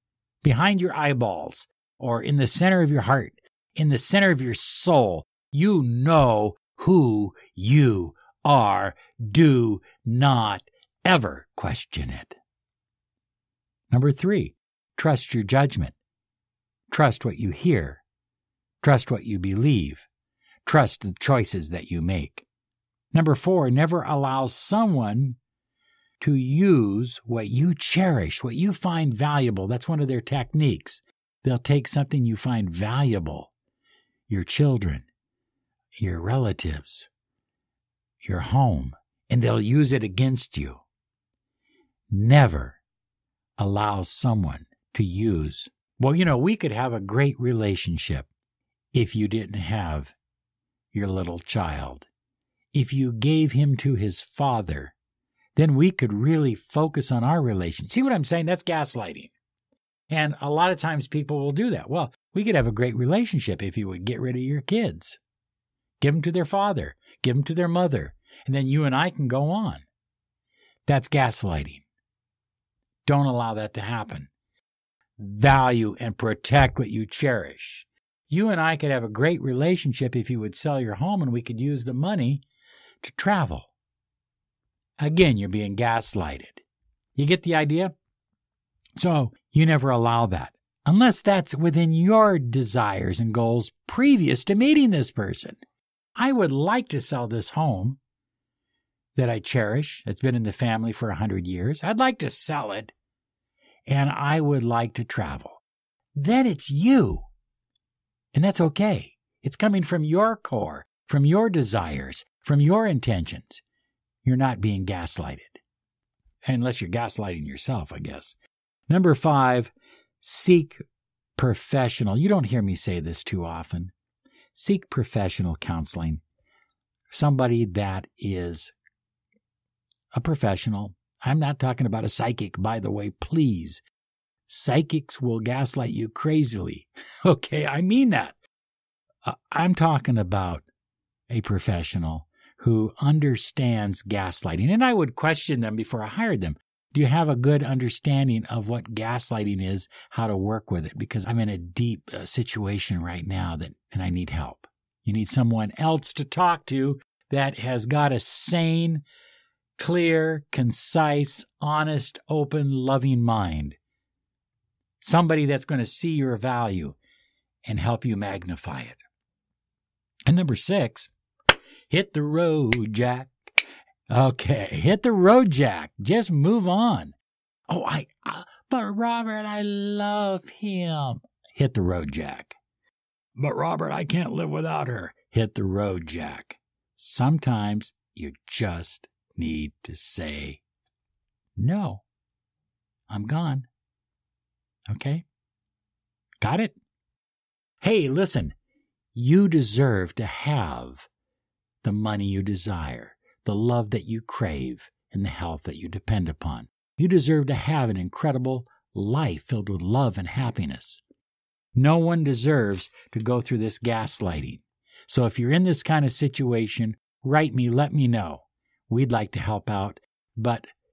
Behind your eyeballs or in the center of your heart, in the center of your soul. You know who you are. Do not ever question it. Number three, trust your judgment. Trust what you hear. Trust what you believe. Trust the choices that you make. Number four, never allow someone to use what you cherish, what you find valuable. That's one of their techniques. They'll take something you find valuable, your children, your relatives, your home, and they'll use it against you. Never allow someone to use. Well, you know, we could have a great relationship if you didn't have your little child. If you gave him to his father, then we could really focus on our relationship. See what I'm saying? That's gaslighting. And a lot of times people will do that. Well, we could have a great relationship if you would get rid of your kids. Give them to their father, give them to their mother, and then you and I can go on. That's gaslighting. Don't allow that to happen. Value and protect what you cherish. You and I could have a great relationship if you would sell your home and we could use the money to travel. Again, you're being gaslighted. You get the idea? So you never allow that unless that's within your desires and goals previous to meeting this person. I would like to sell this home that I cherish. It's been in the family for a hundred years. I'd like to sell it and I would like to travel. Then it's you. And that's okay. It's coming from your core, from your desires, from your intentions. You're not being gaslighted. Unless you're gaslighting yourself, I guess. Number five, seek professional. You don't hear me say this too often. Seek professional counseling. Somebody that is a professional. I'm not talking about a psychic, by the way, please. Psychics will gaslight you crazily. Okay, I mean that. Uh, I'm talking about a professional who understands gaslighting. And I would question them before I hired them. Do you have a good understanding of what gaslighting is, how to work with it? Because I'm in a deep uh, situation right now that, and I need help. You need someone else to talk to that has got a sane, clear, concise, honest, open, loving mind. Somebody that's going to see your value and help you magnify it. And number six, hit the road, Jack. Okay, hit the road, Jack. Just move on. Oh, I, uh, but Robert, I love him. Hit the road, Jack. But Robert, I can't live without her. Hit the road, Jack. Sometimes you just need to say, no, I'm gone. Okay? Got it? Hey, listen, you deserve to have the money you desire, the love that you crave, and the health that you depend upon. You deserve to have an incredible life filled with love and happiness. No one deserves to go through this gaslighting. So if you're in this kind of situation, write me, let me know. We'd like to help out, but